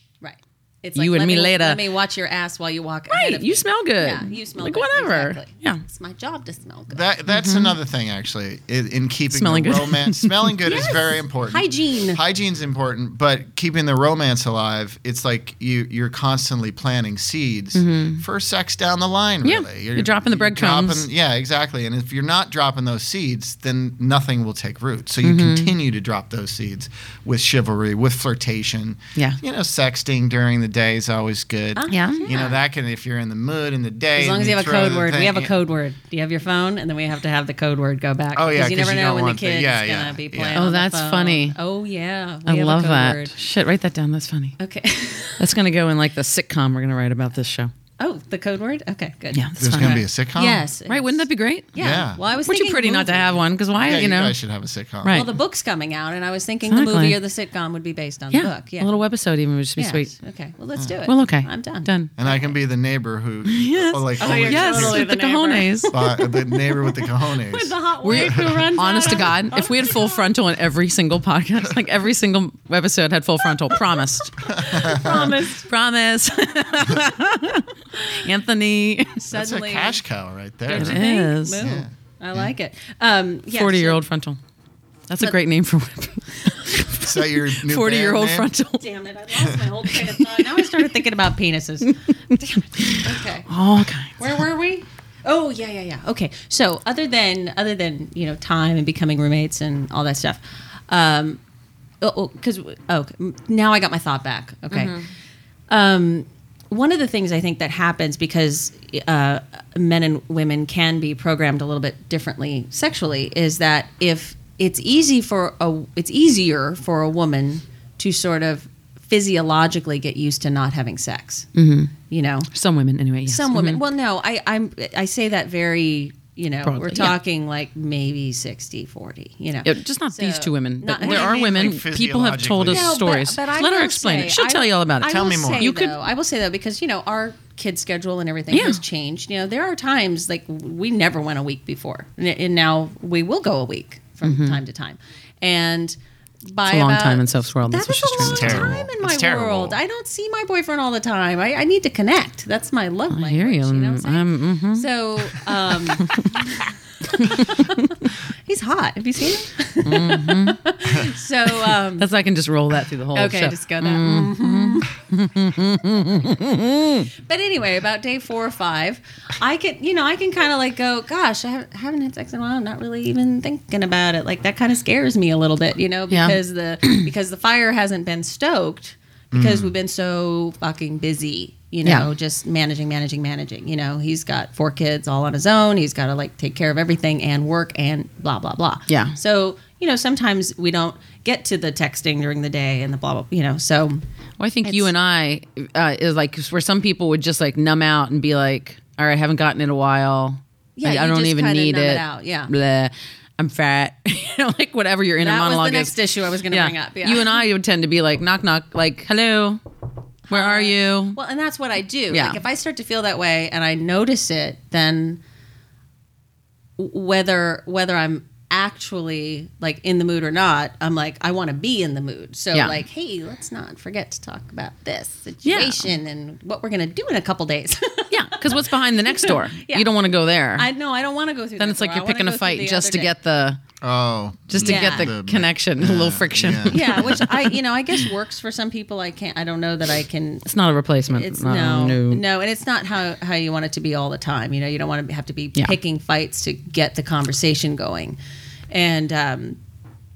Right. It's You and let me later. Let me watch your ass while you walk. ahead right. of You me. smell good. Yeah, you smell like good. whatever. Exactly. Yeah. It's my job to smell good. That that's Mm-hmm. another thing actually in, in keeping Smelling the good. romance. Smelling good is very important. Hygiene. Hygiene's important, but keeping the romance alive, it's like you you're constantly planting seeds Mm-hmm. for sex down the line. Really, Yeah. You're dropping the breadcrumbs. dropping- Yeah, exactly. And if you're not dropping those seeds, then nothing will take root. So you Mm-hmm. continue to drop those seeds with chivalry, with flirtation. Yeah. you know, sexting during the day is always good. Yeah. You know that can if you're in the mood in the day. Uh-huh. As long and as you have a throw code the word, we thing- have a code word. Do you have your phone? And then we have to have the code word go back. Oh, yeah, 'cause because you never you don't know when the want the- kid's yeah, gonna yeah, be yeah. playing. Oh, on the that's phone. funny. Oh yeah, we I have a love code that. word. Shit, write that down. That's funny. Okay. That's gonna go in like the sitcom we're gonna write about this show. oh, the code word. Okay, good. Yeah, that's There's funny. going to be a sitcom. Yes. right? Wouldn't that be great? Yeah. Yeah. Well, I was Weren't you thinking pretty not to movie. have one? Because why? Yeah, you know, guys should have a sitcom. Right. Well, the book's coming out, and I was thinking the Exactly. movie or the sitcom would be based on yeah, the book. Yeah. a little episode even would just be Yes. sweet. Uh, Okay. Well, let's do it. Well, okay, I'm done. Done. And I can be the neighbor who, oh, like, oh, you're yes, totally with the, the neighbor. cojones. uh, the neighbor with the cojones. With the hot We're- wife who runs Honest out to of- God, if we had full frontal in every single podcast, like every single episode had full frontal, promised, promised. promise. Anthony, That's a Suddenly, cash cow right there. don't you It think? is. Move. Yeah. I like it. Um, yeah, forty-year-old so- frontal. That's a great name for Is that your new forty-year-old band name? frontal. Damn it! I lost my whole train of thought. Now I started thinking about penises. Damn it. Okay. All kinds. Where were we? Oh yeah, yeah, yeah. Okay. So other than other than you know time and becoming roommates and all that stuff, um, oh, because oh, now I got my thought back. Okay. Um, one of the things I think that happens because uh, men and women can be programmed a little bit differently sexually is that if it's easy for a it's easier for a woman to sort of physiologically get used to not having sex. You know, Some women, anyway. Yes. Mm-hmm. some women well no i i'm i say that very You know, Probably, we're yeah. talking like maybe 60, 40, you know. Yeah, just not these So- two women. But not- there are women. Like people have told us physiologically. No, but- stories. I Let her will explain say- it. She'll I- tell you all about it. I Tell will me more. say, You could- though, I will say though because you know our kid schedule and everything Yeah. has changed. You know there are times like we never went a week before, and, and now we will go a week from time to time. And by Mm-hmm. It's a long about- time in Soph's world. That's That what was she's a long trying to tell you. time in my It's terrible. world. I don't see my boyfriend all the time. I, I need to connect. That's my love language. hear you. know what I'm saying? So um, he's hot. Have you seen him? so um, That's I can just roll that through the whole Okay, show. just go that. Mm-hmm. Mhm. but anyway, about day four or five, I can, you know, I can kind of like go, gosh, I haven't, haven't had sex in a while. I'm not really even thinking about it. Like that kind of scares me a little bit, you know, Yeah. because the because the fire hasn't been stoked because we've been so fucking busy. You Yeah. know, just managing, managing, managing. You know, he's got four kids all on his own. He's got to like take care of everything and work and blah blah blah. Yeah. So, you know, sometimes we don't get to the texting during the day and the blah, blah, you know. So, Well, I think you and I uh, is like where some people would just like numb out and be like, "All right, I haven't gotten it in a while. Yeah, Like, I you don't just even kinda need numb it it. out, yeah. Blah. I'm fat. you know, like whatever your inner that was monologue the next is. issue I was going to bring up. Yeah. You and I would tend to be like, knock knock, like, hello, where are you? Well, and that's what I do. Yeah. Like if I start to feel that way and I notice it, then w- whether whether I'm actually like in the mood or not, I'm like I want to be in the mood. So Yeah. like, hey, let's not forget to talk about this situation and what we're going to do in a couple days. yeah, because what's behind the next door? Yeah. You don't want to go there. I know I don't want to go through. then that it's like door. you're I wanna picking go a through fight the just other to day. get the Oh, just to Yeah. get the, connection, a little friction. yeah. yeah, which I you know I guess works for some people. I can't. I don't know that I can It's not a replacement. It's Oh, no, no, and it's not how how you want it to be all the time. You know, you don't want to have to be Yeah. picking fights to get the conversation going. And um,